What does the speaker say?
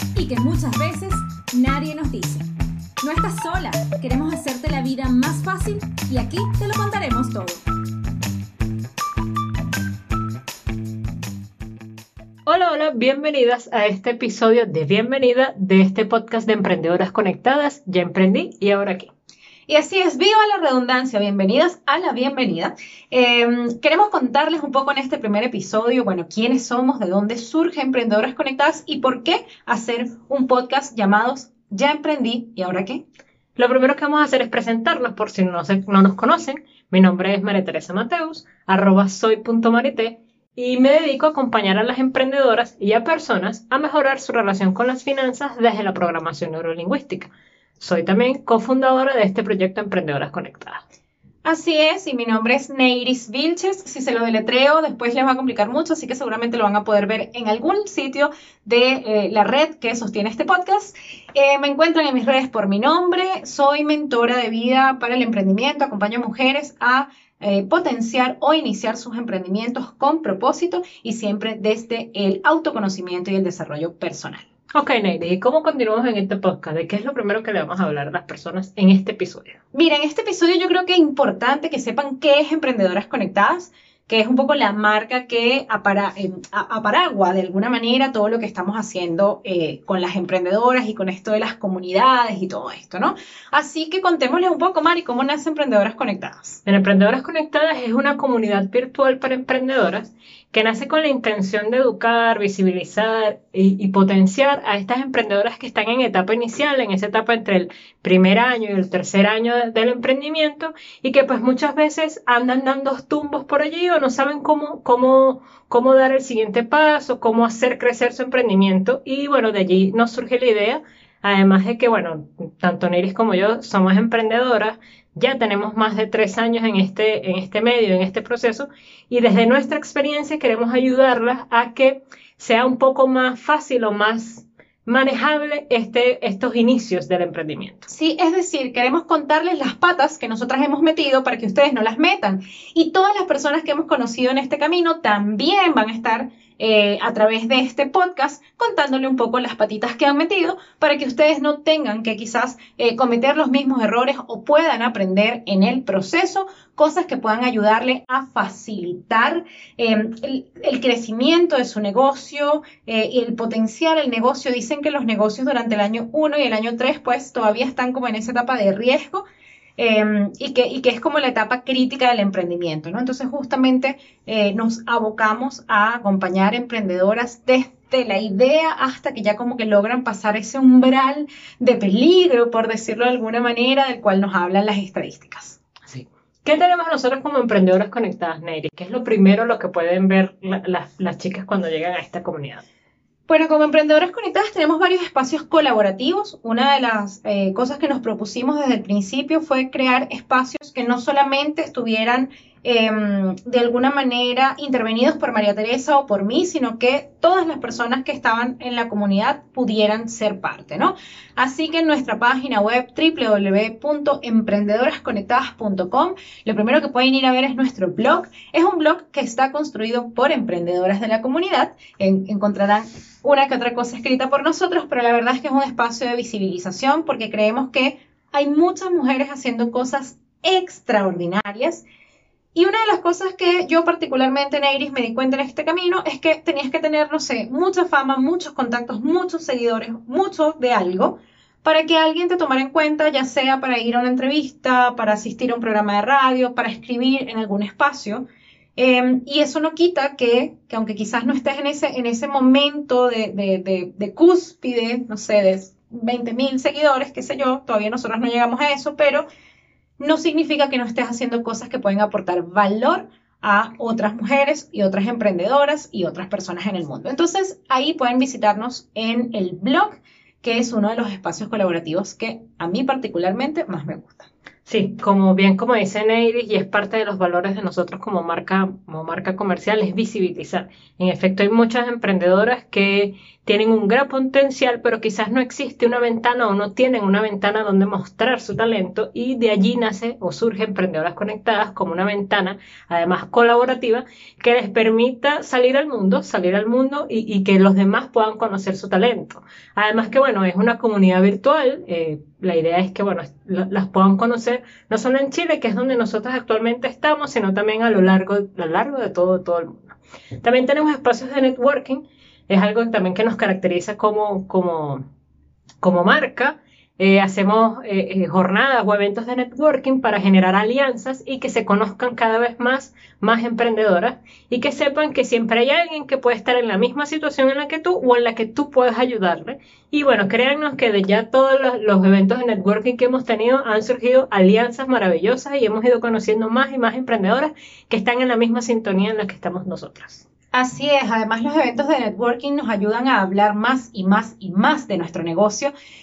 Y que muchas veces nadie nos dice. No estás sola, queremos hacerte la vida más fácil y aquí te lo contaremos todo. Hola, hola, bienvenidas a este episodio de Bienvenida de este podcast de Emprendedoras Conectadas. Ya emprendí y ahora qué. Y así es, viva la redundancia, bienvenidas a la bienvenida. Em, queremos contarles un poco en este primer episodio, bueno, quiénes somos, de dónde surge Emprendedoras Conectadas y por qué hacer un podcast llamados Ya Emprendí y ahora qué. Lo primero que vamos a hacer es presentarnos por si no, no nos conocen. Mi nombre es María Teresa Mateus, arroba soy.marité y me dedico a acompañar a las emprendedoras y a personas a mejorar su relación con las finanzas desde la programación neurolingüística. Soy también cofundadora de este proyecto Emprendedoras Conectadas. Así es, y mi nombre es Neiris Vilches. Si se lo deletreo, después les va a complicar mucho, así que seguramente lo van a poder ver en algún sitio de eh, la red que sostiene este podcast. Eh, me encuentran en mis redes por mi nombre. Soy mentora de vida para el emprendimiento. Acompaño a mujeres a eh, potenciar o iniciar sus emprendimientos con propósito y siempre desde el autoconocimiento y el desarrollo personal. Ok, Neide, ¿y cómo continuamos en este podcast? ¿De qué es lo primero que le vamos a hablar a las personas en este episodio? Mira, en este episodio yo creo que es importante que sepan qué es Emprendedoras Conectadas, que es un poco la marca que eh, aparagua de alguna manera todo lo que estamos haciendo eh, con las emprendedoras y con esto de las comunidades y todo esto, ¿no? Así que contémosles un poco, Mari, cómo nace Emprendedoras Conectadas. En Emprendedoras Conectadas es una comunidad virtual para emprendedoras que nace con la intención de educar, visibilizar y, potenciar a estas emprendedoras que están en etapa inicial, en esa etapa entre el primer año y el tercer año del emprendimiento y que pues muchas veces andan dando tumbos por allí o no saben cómo, cómo, cómo dar el siguiente paso, cómo hacer crecer su emprendimiento. Y bueno, de allí nos surge la idea Además de que, bueno, tanto Neris como yo somos emprendedoras, ya tenemos más de tres años en este, en este medio, en este proceso, y desde nuestra experiencia queremos ayudarlas a que sea un poco más fácil o más manejable este, estos inicios del emprendimiento. Sí, es decir, queremos contarles las patas que nosotras hemos metido para que ustedes no las metan. Y todas las personas que hemos conocido en este camino también van a estar eh, a través de este podcast contándole un poco las patitas que han metido para que ustedes no tengan que quizás eh, cometer los mismos errores o puedan aprender en el proceso cosas que puedan ayudarle a facilitar em, el, crecimiento de su negocio eh, y el potenciar el negocio. Dicen que los negocios durante el año 1 y el año 3 pues todavía están como en esa etapa de riesgo Em, y, que, y, que, es como la etapa crítica del emprendimiento, ¿no? Entonces justamente eh, nos abocamos a acompañar emprendedoras desde la idea hasta que ya como que logran pasar ese umbral de peligro, por decirlo de alguna manera, del cual nos hablan las estadísticas. Sí. ¿Qué tenemos nosotros como emprendedoras conectadas, Neyri? ¿Qué es lo primero lo que pueden ver las chicas cuando llegan a esta comunidad? Bueno, como emprendedoras conectadas tenemos varios espacios colaborativos. Una de las eh, cosas que nos propusimos desde el principio fue crear espacios que no solamente estuvieran Em, de alguna manera intervenidos por María Teresa o por mí, sino que todas las personas que estaban en la comunidad pudieran ser parte, ¿no? Así que en nuestra página web www.emprendedorasconectadas.com, lo primero que pueden ir a ver es nuestro blog. Es un blog que está construido por emprendedoras de la comunidad. encontrarán una que otra cosa escrita por nosotros, pero la verdad es que es un espacio de visibilización porque creemos que hay muchas mujeres haciendo cosas extraordinarias y una de las cosas que yo particularmente, Neiris, me di cuenta en este camino es que tenías que tener, no sé, mucha fama, muchos contactos, muchos seguidores, mucho de algo, para que alguien te tomara en cuenta, ya sea para ir a una entrevista, para asistir a un programa de radio, para escribir en algún espacio. Em, y eso no quita que, que, aunque quizás no estés en ese, en ese momento de, de, de, de cúspide, no sé, de 20.000 seguidores, qué sé yo, todavía nosotros no llegamos a eso, pero no significa que no estés haciendo cosas que pueden aportar valor a otras mujeres y otras emprendedoras y otras personas en el mundo. Entonces, ahí pueden visitarnos en el blog, que es uno de los espacios colaborativos que a mí particularmente más me gusta. Sí, como bien como dice Neiris, y es parte de los valores de nosotros como marca, como marca comercial, es visibilizar. En efecto, hay muchas emprendedoras que tienen un gran potencial, pero quizás no existe una ventana o no tienen una ventana donde mostrar su talento y de allí nace o surge Emprendedoras Conectadas como una ventana, además colaborativa, que les permita salir al mundo, salir al mundo y, que los demás puedan conocer su talento. Además que, bueno, es una comunidad virtual, eh, la idea es que, bueno, las puedan conocer no solo en Chile, que es donde nosotros actualmente estamos, sino también a lo largo, a lo largo de todo, todo el mundo. También tenemos espacios de networking es algo también que nos caracteriza como, como, como marca. Eh, hacemos eh, eh, jornadas o eventos de networking para generar alianzas y que se conozcan cada vez más, más emprendedoras y que sepan que siempre hay alguien que puede estar en la misma situación en la que tú o en la que tú puedes ayudarle. Y bueno, créannos que de ya todos los, los eventos de networking que hemos tenido han surgido alianzas maravillosas y hemos ido conociendo más y más emprendedoras que están en la misma sintonía en la que estamos nosotras. Así es, además los eventos de networking nos ayudan a hablar más y más y más de nuestro negocio